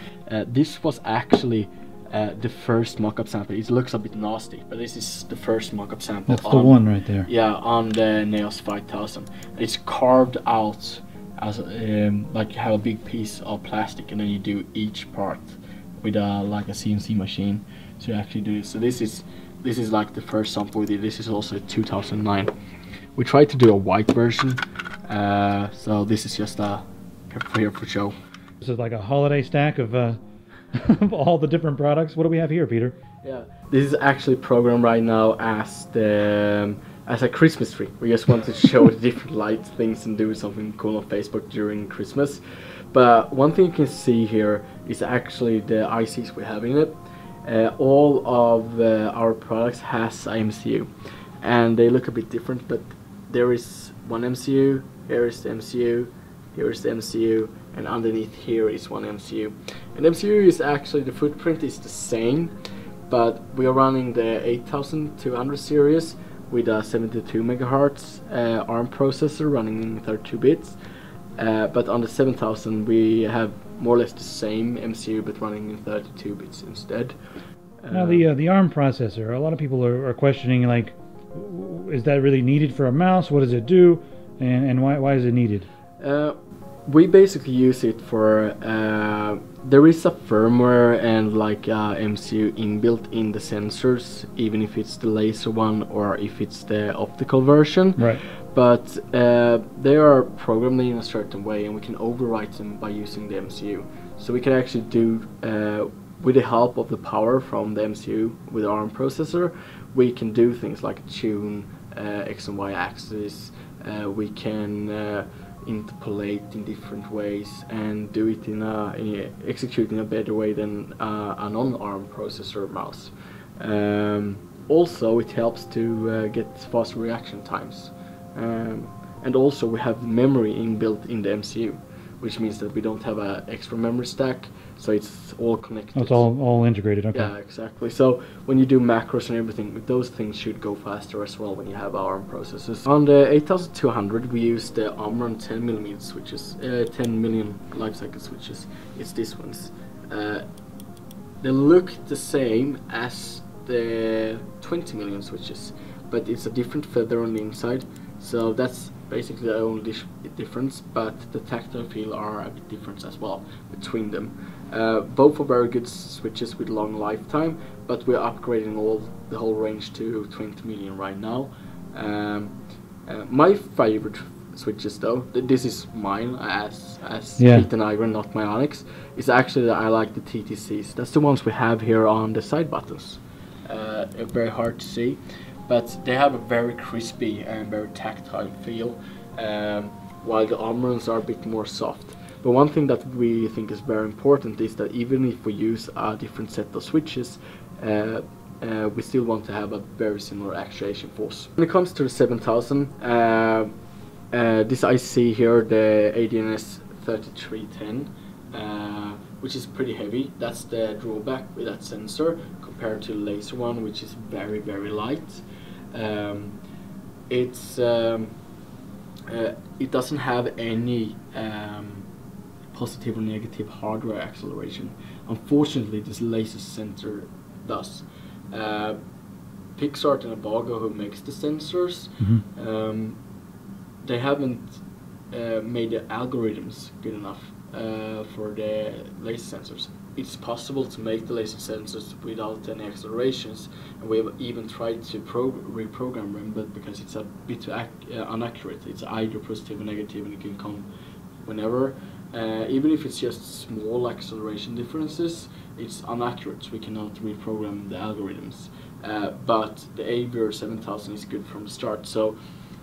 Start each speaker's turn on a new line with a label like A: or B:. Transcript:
A: Uh, this was actually uh, the first mock-up sample. It looks a bit nasty, but this is the first mock-up sample.
B: That's the one right there.
A: yeah, on the Naos 5000. It's carved out as um, like you have a big piece of plastic and then you do each part with a like a CNC machine to actually do this. So this is this is like the first sample we did. This is also 2009. We tried to do a white version, uh, so this is just a here for show.
B: This is like a holiday stack of, uh, of all the different products. What do we have here, Peter?
A: Yeah, this is actually programmed right now as the um, as a Christmas tree. We just wanted to show the different light things and do something cool on Facebook during Christmas. But one thing you can see here is actually the ICs we have in it. Uh, all of uh, our products has a MCU, and they look a bit different. But there is one MCU. Here is the MCU. Here is the MCU, and underneath here is one MCU. And MCU is actually the footprint is the same, but we are running the 8200 series with a 72 megahertz uh, ARM processor running in 32 bits. Uh, but on the 7000 we have more or less the same MCU but running in 32 bits instead.
B: Now the uh, the ARM processor. A lot of people are, are questioning like, is that really needed for a mouse? What does it do, and and why why is it needed?
A: Uh, we basically use it for uh, there is a firmware and like uh, MCU inbuilt in the sensors, even if it's the laser one or if it's the optical version.
B: Right.
A: But uh, they are programmed in a certain way, and we can overwrite them by using the MCU. So we can actually do uh, with the help of the power from the MCU with ARM processor, we can do things like tune uh, X and Y axis. Uh, we can uh, interpolate in different ways and do it in a, in a execute in a better way than uh, a non-ARM processor mouse. Um, also, it helps to get faster reaction times. Um, and also we have memory inbuilt in the MCU. which means that we don't have an extra memory stack, so it's all connected.
B: It's all all integrated. Okay.
A: Yeah, exactly. So when you do macros and everything, those things should go faster as well when you have ARM processors. On the 8200, we use the Omron 10 millimeter switches, uh, 10 million lifecycle switches. It's these ones. Uh, they look the same as the 20 million switches, but it's a different feather on the inside. So that's basically the only difference, but the tactile feel are a bit different as well between them. Uh, both are very good switches with long lifetime, but we're upgrading all the whole range to 20 million right now. Um, uh, my favorite switches though, th this is mine as as
B: Yeah.
A: Pete and Iron, not my Onyx, is actually that I like the TTCs. That's the ones we have here on the side buttons. Uh, very hard to see, but they have a very crispy and very tactile feel, um, while the Omrons are a bit more soft. But one thing that we think is very important is that even if we use a different set of switches, uh, uh, we still want to have a very similar actuation force. When it comes to the 7000, uh, uh, this IC here, the ADNS 3310, uh, which is pretty heavy. That's the drawback with that sensor compared to the laser one, which is very very light. Um, it's um, uh, it doesn't have any um, positive or negative hardware acceleration. Unfortunately, this laser sensor does. Uh, Pixart and Avago, who makes the sensors,
B: Mhm.
A: um, they haven't uh, made the algorithms good enough uh, for the laser sensors. It's possible to make the laser sensors without any accelerations, and we have even tried to pro- reprogram them, but because it's a bit uh, inaccurate, it's either positive or negative, and it can come whenever. Uh, even if it's just small acceleration differences, it's inaccurate. We cannot reprogram the algorithms. Uh, but the Avior 7000 is good from the start. So